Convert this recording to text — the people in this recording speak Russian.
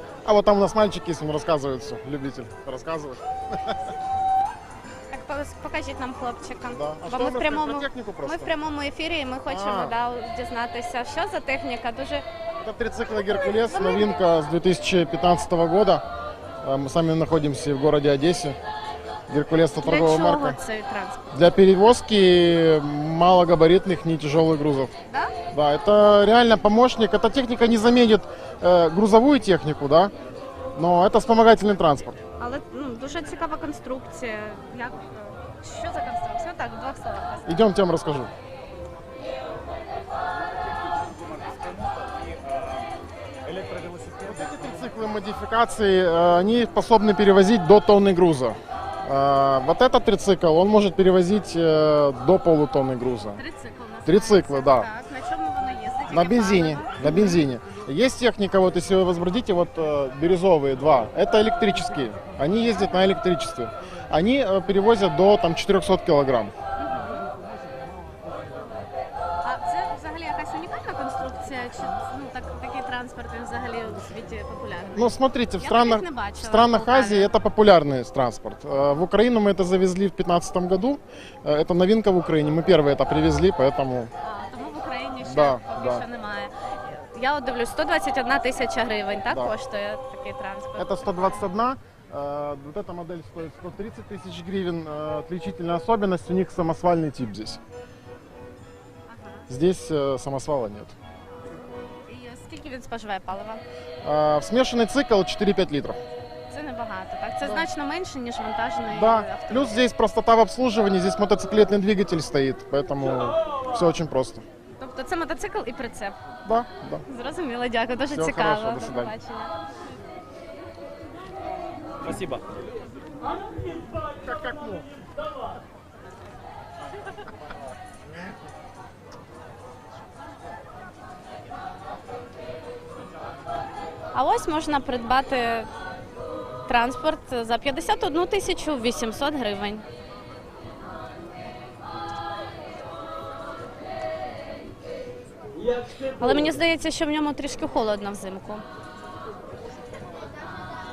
А вот там у нас мальчик есть, он рассказывает все, любитель рассказывать. Так, пос- нам хлопчика. Да. А Бо що ми в розкажеш прямому про просто? ми в прямом эфире и мы хотим А. да, дізнатися, що за техника. Дуже Это трицикл «Геркулес», новинка с 2015 года. Э, Мы сами находимся в городе Одессе. «Геркулес» — это для торговая чого марка. Для перевозки малогабаритных, не тяжелых грузов. Да? Да, это реально помощник. Эта техника не заменит э, грузовую технику, да, но это вспомогательный транспорт. Але ну, дуже цікава конструкція. Як... Э, Що за конструкція? Так, в двох словах. Идем, тем расскажу. Вот эти трициклы модификации, э, они способны перевозить до тонны груза. Э, вот этот трицикл, он может перевозить до полутонны груза. Трицикл у да. Так. На бензине, на бензине. Есть техника, вот если вы возбудите, вот э, бирюзовые два, это электрические. Они ездят на электричестве. Они э, перевозят до там 400 килограмм. Ну смотрите, в Я странах, таких в странах Азии это популярный транспорт. Э, в Украину мы это завезли в 2015 году. Это новинка в Украине. Мы первые это привезли, поэтому ще да, поки да. що немає. Я от дивлюсь, 121 тисяча гривень, так Да. коштує такий транспорт. Это 121. Э, вот эта модель стоит 130 тысяч гривен. Э, отличительная особенность, у них самосвальный тип здесь. Здесь э, самосвала нет. І скільки він споживає палива? В Смешанный цикл 4-5 литров. Це небагато, так? Це значительно меньше, чем вантажний Да, автомобіль. плюс здесь простота в обслуживании, здесь мотоциклетный двигатель стоит, поэтому все очень просто. Тобто це мотоцикл і прицеп. Да, да. Зрозуміло, дякую. Дуже Всього цікаво. хорошого, до свидання. побачення. Спасибо. А ось можна придбати транспорт за 51 тисячу 800 гривень. Але мені здається, що в ньому трішки холодно взимку.